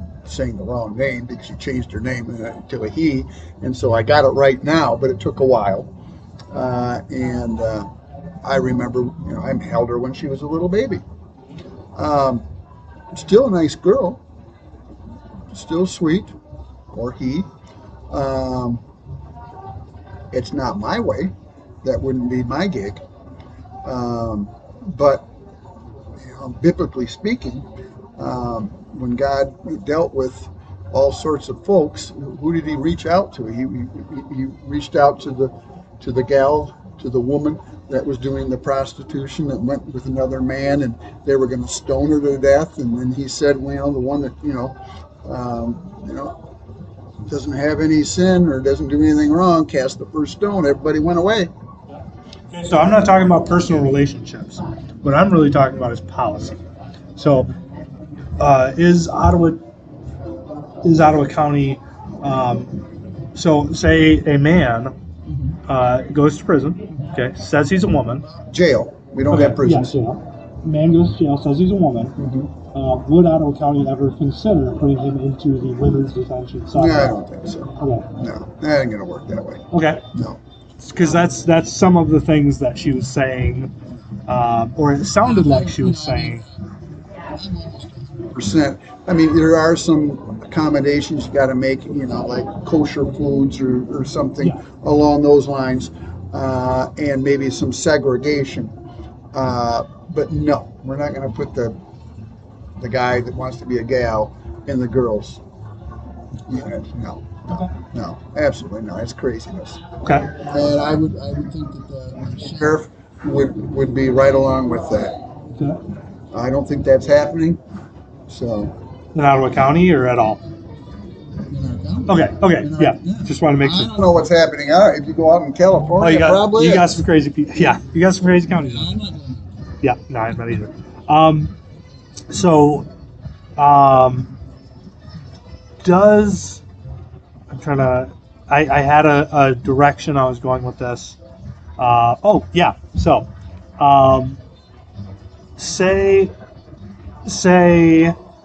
saying the wrong name because she changed her name uh, to a he. And so I got it right now, but it took a while. Uh, and uh, I remember, you know, I held her when she was a little baby. Um, still a nice girl, still sweet, or he. Um, it's not my way. That wouldn't be my gig. Um, but you know, biblically speaking, um, when God dealt with all sorts of folks, who did He reach out to? He, he, he reached out to the to the gal, to the woman that was doing the prostitution that went with another man, and they were going to stone her to death. And then He said, "Well, the one that you know, um, you know." Doesn't have any sin or doesn't do anything wrong, cast the first stone. Everybody went away. So I'm not talking about personal relationships. What I'm really talking about is policy. So uh, is Ottawa is Ottawa County? Um, so say a man uh, goes to prison. Okay, says he's a woman. Jail. We don't okay, have Mm-hmm. prisons. Yeah, jail. Man goes to jail, says he's a woman. Uh, would Ottawa County ever consider putting him into the women's detention No, center? I don't think so. Okay. No, that ain't going to work that way. Okay. No. because that's that's some of the things that she was saying, um, or it sounded like she was saying. percent. I mean, there are some accommodations you got to make, you know, like kosher foods or, or something Yeah. along those lines, uh, and maybe some segregation. Uh, but no, we're not going to put the the guy that wants to be a gal in the girls' unit. No, Okay. no, absolutely not. It's craziness. Okay. And I would I would think that the sheriff would would be right along with that. I don't think that's happening. So. In Ottawa County or at all? Okay. Okay. Yeah. Just want to make I sure. don't know what's happening. All right, if you go out in California, Oh, you got probably you is. got some crazy people. Yeah, you got some crazy counties. Yeah. No, I'm not either. Um, so, um, does I'm trying to. I, I had a, a direction I was going with this. Uh, oh yeah. So, um, say say